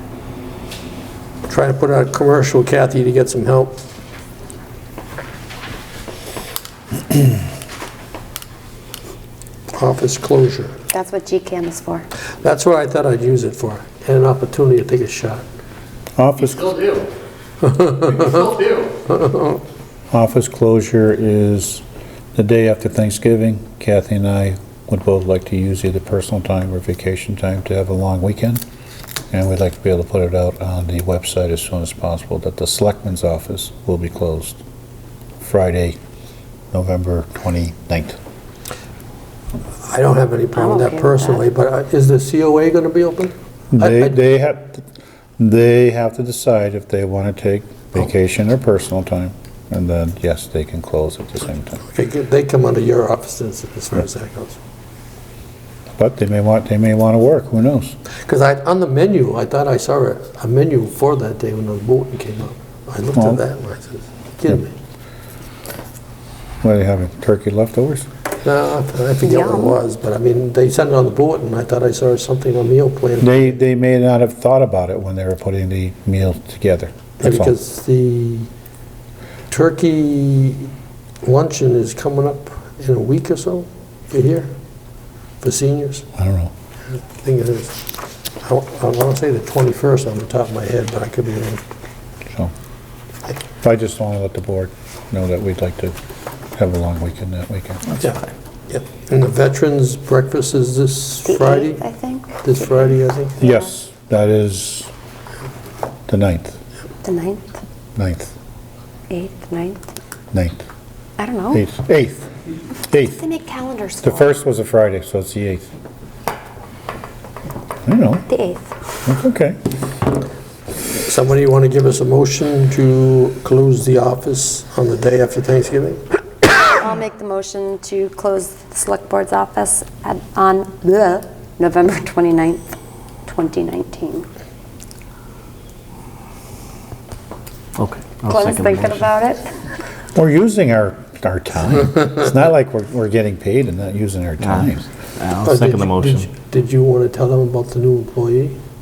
Try to put out a commercial, Kathy, to get some help. Office closure. That's what GCAM is for. That's what I thought I'd use it for, and an opportunity to take a shot. Office, Still do. Still do. office closure is the day after Thanksgiving. Kathy and I would both like to use either personal time or vacation time to have a long weekend. And we'd like to be able to put it out on the website as soon as possible that the selectman's office will be closed Friday, November 29th. I don't have any problem I'm okay with with that that. personally, but uh, is the COA going to be open? I- I- They, they have, they have to decide if they want to take vacation or personal time, and then, yes, they can close at the same time. Okay, good, they come under your office as as far as that goes. But they may want, they may want to work, who knows? Because I, on the menu, I thought I saw a, a menu for that day when the bulletin came up. I looked Oh. at that and I said, kidding me? What, they having turkey leftovers? No, I forget what it Yum. was, but I mean, they sent it on the bulletin, I thought I saw something on meal plan. They, they may not have thought about it when they were putting the meal together. That's all. Because the turkey luncheon is coming up in a week or so, you hear, for seniors. I don't know. I think it is, I want to say the 21st on the top of my head, but I could be wrong. So, I just want to let the board know that we'd like to have a long weekend that weekend. Yeah, yeah. And the veterans breakfast is this The Friday? 8th, I think. This Friday, I think? Yes, that is the ninth, The 9th, ninth, 8th, 9th. ninth, I don't know. eighth, eighth, eighth. They make calendars The for. first was a Friday, so it's the eighth. I don't know, The 8th. that's okay. Somebody want to give us a motion to close the office on the day after Thanksgiving? I'll make the motion to close the Select Board's office at- on the November 29th, 2019. Okay. I'll Glenn's second the thinking motion. about it. We're using our, our time. It's not like we're, we're getting paid and not using our time. I'll second the Did you- motion. Did you want to tell them about the new employee?